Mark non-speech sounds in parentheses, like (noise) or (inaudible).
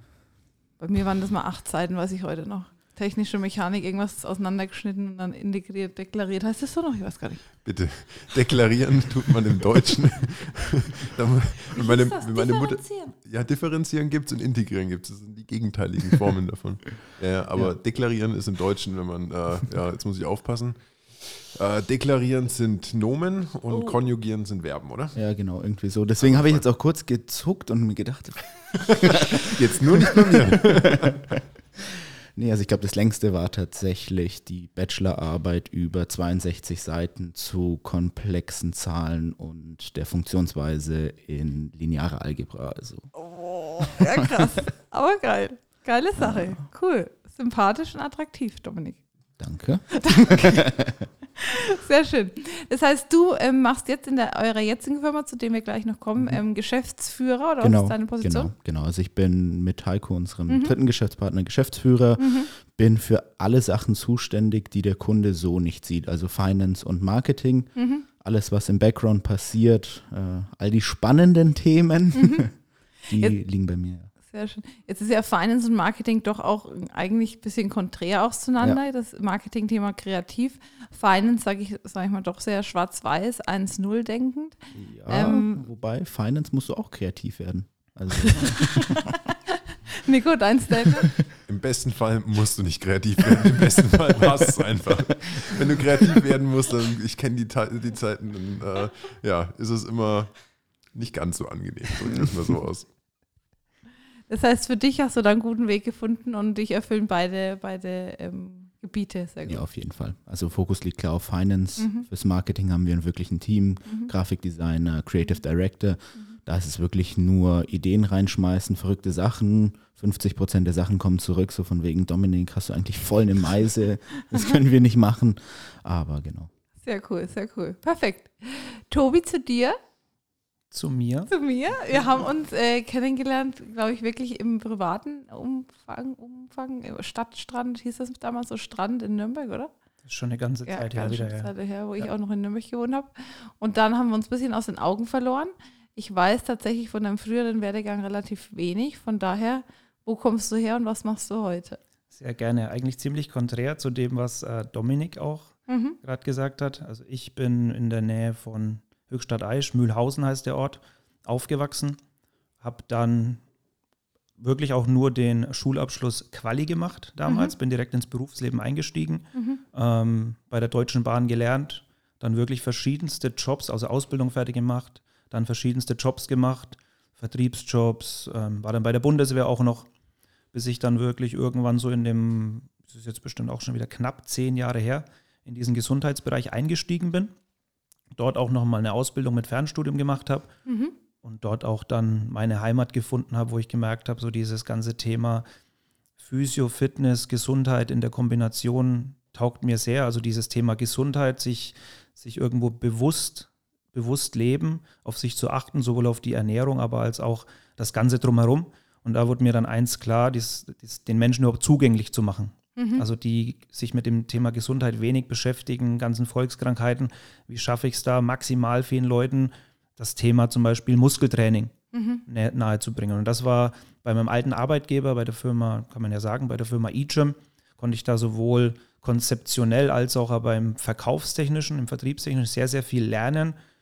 Bei mir waren das mal acht Seiten, weiß ich heute noch. Technische Mechanik, irgendwas auseinandergeschnitten und dann integriert, deklariert. Heißt das so noch? Ich weiß gar nicht. Bitte. Deklarieren tut man im Deutschen. (laughs) Wenn meine, ist das? wenn meine Mutter, Differenzieren. ja, differenzieren gibt es und integrieren gibt es. Das sind die gegenteiligen Formen davon. Ja, ja, aber Ja. deklarieren ist im Deutschen, wenn man, äh, ja, jetzt muss ich aufpassen. Äh, deklarieren sind Nomen und Oh. konjugieren sind Verben, oder? Ja, genau, irgendwie so. Deswegen habe ich jetzt auch kurz gezuckt und mir gedacht, (laughs) Jetzt nur nicht bei mir. (laughs) nee, also ich glaube, das längste war tatsächlich die Bachelorarbeit über 62 Seiten zu komplexen Zahlen und der Funktionsweise in linearer Algebra. Also Oh, ja, krass. Aber geil. Geile Sache. Cool. Sympathisch und attraktiv, Dominik. Danke. (laughs) Sehr schön. Das heißt, du ähm, machst jetzt in der, eurer jetzigen Firma, zu dem wir gleich noch kommen, ähm, Geschäftsführer oder was Genau, ist deine Position? genau, genau. Also ich bin mit Heiko, unserem dritten Geschäftspartner, Geschäftsführer, bin für alle Sachen zuständig, die der Kunde so nicht sieht. Also Finance und Marketing, alles, was im Background passiert, äh, all die spannenden Themen, (laughs) die Jetzt- liegen bei mir. Sehr schön. Jetzt ist ja Finance und Marketing doch auch eigentlich ein bisschen konträr auch zueinander. Das Marketing-Thema kreativ. Finance, sage ich, sag ich mal, doch sehr schwarz-weiß, 1-0 denkend. Ja, Ähm, wobei Finance musst du auch kreativ werden. Also (laughs) Nico, dein Statement? (laughs) Im besten Fall musst du nicht kreativ werden. Im besten Fall war es einfach. Wenn du kreativ werden musst, dann, ich kenne die, die Zeiten, dann äh, ja, ist es immer nicht ganz so angenehm. Drück das mal so aus. Das heißt, für dich hast du da einen guten Weg gefunden und dich erfüllen beide, beide ähm, Gebiete sehr gut. ja, auf jeden Fall. Also Fokus liegt klar auf Finance. Mhm. Fürs Marketing haben wir wirklich ein Team, Grafikdesigner, Creative Director. Mhm. Da ist es wirklich nur Ideen reinschmeißen, verrückte Sachen. 50 Prozent der Sachen kommen zurück, so von wegen, Dominik, hast du eigentlich voll eine Meise. Das (laughs) können wir nicht machen. Aber genau. Sehr cool, sehr cool. Perfekt. Tobi, zu dir, Zu mir. zu mir. Wir haben uns äh, kennengelernt, glaube ich, wirklich im privaten Umfang, Umfang, äh, Stadtstrand, hieß das damals so Strand in Nürnberg, oder? Das ist schon eine ganze Zeit her ganz wieder. Ja. Zeit her, wo ich Ja. auch noch in Nürnberg gewohnt habe. Und dann haben wir uns ein bisschen aus den Augen verloren. Ich weiß tatsächlich von deinem früheren Werdegang relativ wenig. Von daher, wo kommst du her und was machst du heute? Sehr gerne. Eigentlich ziemlich konträr zu dem, was äh, Dominik auch Mhm. gerade gesagt hat. Also ich bin in der Nähe von Höchstadt Aisch, Mühlhausen heißt der Ort, aufgewachsen. Habe dann wirklich auch nur den Schulabschluss Quali gemacht damals, bin direkt ins Berufsleben eingestiegen, Mhm. ähm, bei der Deutschen Bahn gelernt, dann wirklich verschiedenste Jobs, also Ausbildung fertig gemacht, dann verschiedenste Jobs gemacht, Vertriebsjobs, ähm, war dann bei der Bundeswehr auch noch, bis ich dann wirklich irgendwann so in dem, das ist jetzt bestimmt auch schon wieder knapp zehn Jahre her, in diesen Gesundheitsbereich eingestiegen bin. Dort auch nochmal eine Ausbildung mit Fernstudium gemacht habe Mhm. und dort auch dann meine Heimat gefunden habe, wo ich gemerkt habe, so dieses ganze Thema Physio, Fitness, Gesundheit in der Kombination taugt mir sehr. Also dieses Thema Gesundheit, sich, sich irgendwo bewusst, bewusst leben, auf sich zu achten, sowohl auf die Ernährung, aber als auch das Ganze drumherum. Und da wurde mir dann eins klar, dies, dies, den Menschen überhaupt zugänglich zu machen. Mhm. Also die sich mit dem Thema Gesundheit wenig beschäftigen, ganzen Volkskrankheiten. Wie schaffe ich es da, maximal vielen Leuten das Thema zum Beispiel Muskeltraining Mhm. nahezubringen? Und das war bei meinem alten Arbeitgeber, bei der Firma, kann man ja sagen, bei der Firma eGym, konnte ich da sowohl konzeptionell als auch aber im Verkaufstechnischen, im Vertriebstechnischen sehr, sehr viel lernen.